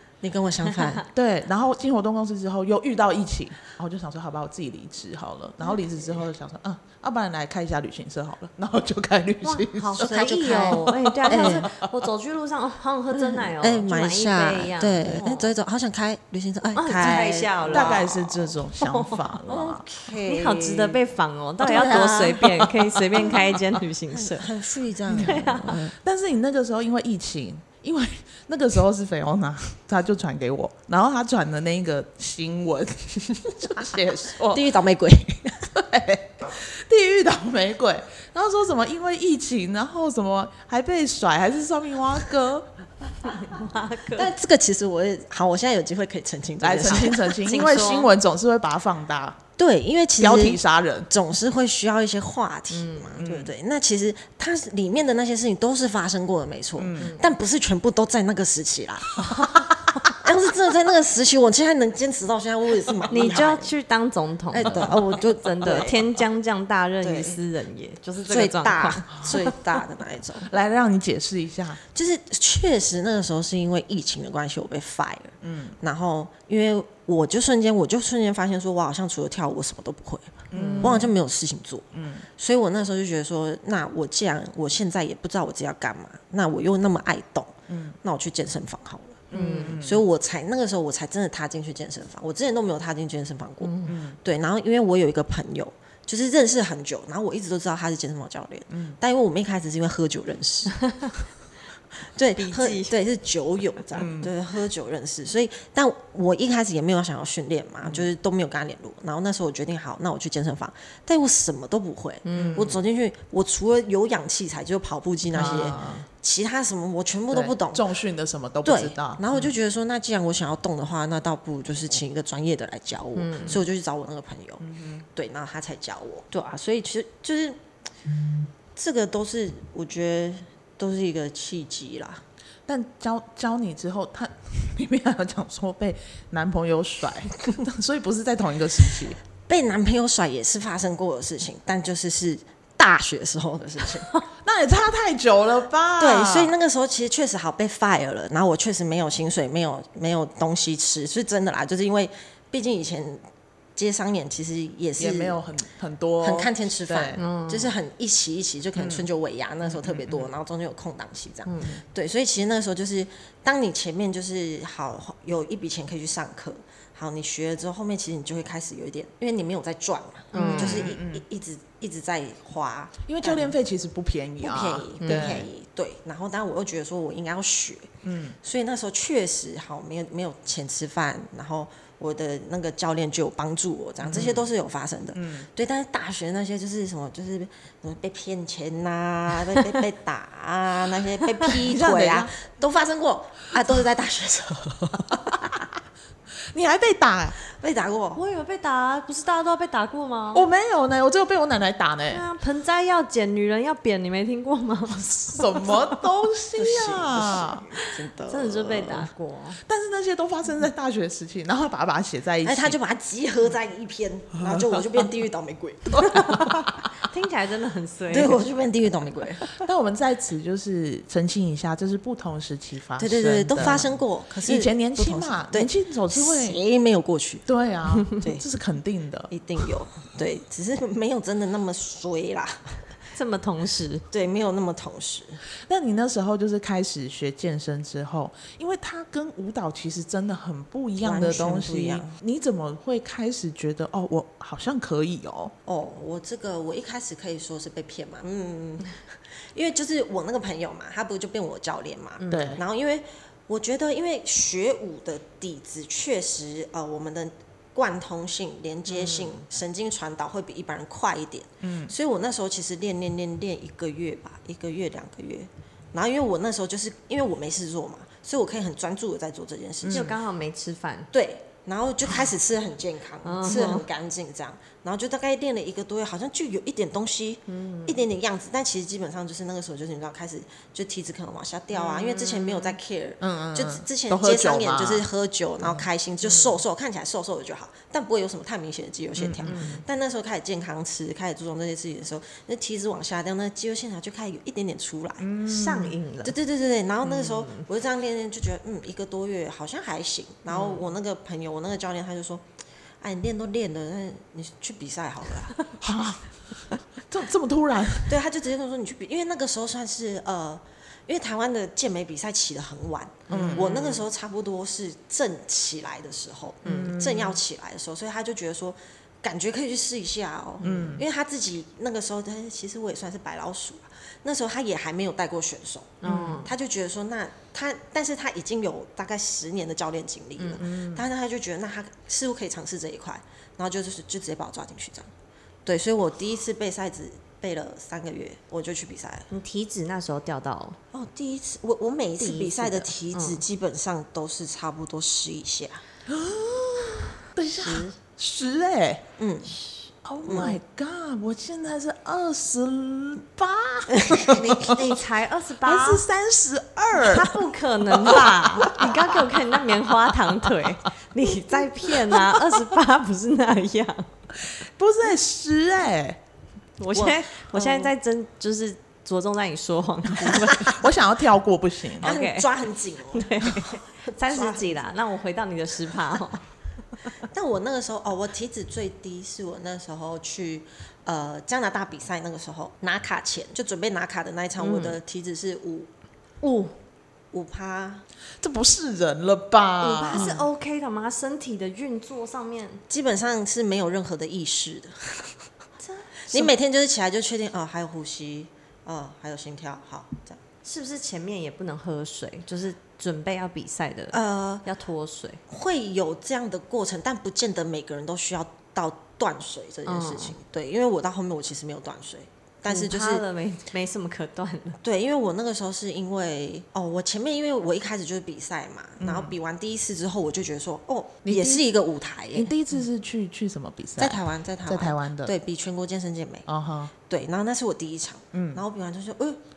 你跟我 相哦反对，然后进活动公司之后又遇到疫情，然后我就想说，好吧，我自己离职好了。然后离职之后就想说，嗯，要不然来开一下旅行社好了，然后就开旅哇行，社。好说随开就意开哦！哎，对啊，像是我走去路上，哦，好想喝真奶哦，哎就买一下杯一样对哦，哎走一走，好想开旅行社哎哦开开一下好了大概是这种想法啦。 OK。你好值得被仿哦，到底要多随 便，可以随便开一间旅行社很 free 这样对啊但是你那个时候因为疫情，因为那个时候是菲欧娜，她就传给我，然后她传的那个新闻就写说 地狱倒 霉鬼地狱倒霉鬼，然后说什么因为疫情，然后什么还被甩，还是上面挖哥，但这个其实我也好，我现在有机会可以澄清这来件事澄清澄清，请因为说新闻总是会把它放大，对，因为其标题实杀人。总是会需要一些话题嗯嘛，对不对？那其实它里面的那些事情都是发生过的，没错，嗯但不是全部都在那个时期啦。 要是真的在那个时期，我现在能坚持到现在，我也是蛮你厉就要害。去当总统了，哎，对哦，我就真的对天将降大任于对斯人也，就是这最个状况大。最大的那一种，来让你解释一下，就是确实那个时候是因为疫情的关系，我被 fire，嗯，然后因为我就瞬间我就瞬间发现说，我好像除了跳舞我什么都不会，嗯，我好像没有事情做，嗯，所以我那时候就觉得说，那我既然我现在也不知道我自己要干嘛，那我又那么爱动，嗯，那我去健身房好了。嗯，所以我才那个时候我才真的踏进去健身房，我之前都没有踏进健身房过。嗯，对，然后因为我有一个朋友，就是认识很久，然后我一直都知道他是健身房教练，嗯，但因为我们一开始是因为喝酒认 识，对，喝记对是酒友这样，对，喝酒认识，所以但我一开始也没有想要训练嘛，就是都没有跟他联络。然后那时候我决定好，那我去健身房，但我什么都不会，我走进去，我除了有氧器材，就是跑步机那些，啊其他什么我全部都不懂对。重训的什么都不对知道，，嗯然后我就觉得说，那既然我想要动的话，那倒不如就是请一个专业的来教我，嗯所以我就去找我那个朋友，对，然后他才教我，对啊，所以其实就是这个都是我觉得都是一个契机啦，但教教你之后，他里面还有讲说被男朋友甩， 所以不是在同一个时期。被男朋友甩也是发生过的事情，但就是是大学时候的事 情。那也差太久了吧？对，所以那个时候其实确实好被 fire 了，然后我确实没有薪水，没有没有东西吃，是真的啦，就是因为毕竟以前接商演其实也是也没有很很多，很看天吃饭对，嗯就是很一期一期，就可能春秋尾牙那时候特别多，然后中间有空档期这样。对，所以其实那个时候就是，当你前面就是好有一笔钱可以去上课，好你学了之后，后面其实你就会开始有一点，因为你没有在赚嘛，嗯就是一一一直一直在花，因为教练费其实不便宜不啊，便宜，不对便宜。对，然后但我又觉得说我应该要学，嗯，所以那时候确实好没有没有钱吃饭，然后我的那个教练就有帮助我，这样这些都是有发生的。嗯，对，但是大学那些就是什么，就是什么被骗钱呐、被 被被打啊，那些被劈让腿人啊家，都发生过啊，都是在大学的时候你还被打、啊被打过。我以为被打啊，不是大家都要被打过哦吗？我没有呢，我只有被我奶奶打对呢，啊，盆栽要剪，女人要扁，你没听过 吗？什么东西啊？真的，真的是被打过。但是那些都发生在大学时期，然后把它把它写在一起，哎，他就把它集合在一篇，然后就我就变地狱倒霉鬼，听起来真的很衰。对，我就变地狱倒霉鬼，但我们在此就是澄清一下，这是不同时期发生对的对对，都发。生过。可是以前年不轻同嘛，对年，轻总是会，谁没有过去？ 对啊，对这是肯定的。一定有，对，只是没有真的那么衰啦，这么同时，对，没有那么同时。那你那时候就是开始学健身之后，因为它跟舞蹈其实真的很不一样的东完全不一西样，你怎么会开始觉得哦，我好像可以哦？哦，我这个我一开始可以说是被骗嘛，嗯， 因为就是我那个朋友嘛，他不就变我教练嘛，对然后因为我觉得，因为学舞的底子确实，呃，我们的贯通性、连接性、神经传导会比一般人快一点，嗯，所以我那时候其实练练练练一个月吧，一个月两个月，然后因为我那时候就是因为我没事做嘛，所以我可以很专注的在做这件事情就。刚好没吃饭，对，然后就开始吃的很健康，嗯吃的很干净，这样，然后就大概练了一个多月，好像就有一点东西，嗯一点点样子，但其实基本上就是那个时候就是你知道开始就体脂可能往下掉啊，因为之前没有在 care，嗯嗯就之之前都喝接商酒演嘛嗯就是喝酒，然后开心就瘦瘦，看起来瘦瘦的就好，但不会有什么太明显的肌嗯肉线条。但那时候开始健康吃，开始注重这些事情的时候，那体脂往下掉，那肌肉线条就开始有一点点出来。嗯上瘾了对。对对对对，然后那个时候我就这样练练，就觉得嗯，一个多月好像还行。然后我那个朋友，我那个教练他就说：“哎，你练都练了，那你去比赛好了啦。哈，这这么突 然，对，他就直接跟我说：“你去比，因为那个时候算是呃，因为台湾的健美比赛起得很晚，我那个时候差不多是正起来的时候，正要起来的时候，所以他就觉得说。”感觉可以去试一下哦，嗯，因为他自己那个时候，他其实我也算是白老鼠啊。那时候他也还没有带过选手，嗯，他就觉得说，那他，但是他已经有大概十年的教练经历了，但是他就觉得，那他似乎可以尝试这一块，然后就就是就直接把我抓进去这样。对，所以我第一次备赛只备了三个月，我就去比赛了。你体脂那时候掉 到哦，第一次，我我每一次第一比赛次的嗯的体脂基本上都是差不多十以 下，等一下，十哎、嗯， o h my god！我现在是二十八，你你才二十八还，是三十二？ 他不可能 吧？你刚给我看你那棉花糖腿， 你在骗啊！二十八不是那样。不是、欸、 十哎、我嗯现在我现在在真就是着重在你说 谎的部分，我想要跳过不 行。然后你 OK 抓很紧哦。三十几啦。那我回到你的十趴哦，但我那个时候哦，我体脂最低是我那时候去呃加拿大比赛那个时候拿卡前就准备拿卡的那一场，我的体脂是五 五五趴，这不是人了五趴吧？是 OK 的吗？身体的运作上面，基本上是没有任何的意识的。 你每天就是起来就确定哦，还有呼吸，哦，还有心跳，好这样。是不是前面也不能喝水？就是准备要比赛的，呃，要脱水。会有这样的过程，但不见得每个人都需要到断水这件事嗯情。对，因为我到后面我其实没有断水，但是就五趴是了没没什么可断了。对，因为我那个时候是因为哦，我前面因为我一开始就是比赛嘛，嗯然后比完第一次之后，我就觉得说哦，你也第是一个舞台你耶，第一次是去去什么比赛？在台湾，在台在湾，台湾的。，对比全国健身健美，啊哈，对，然后那是我第一场，嗯然后比完就说，呃，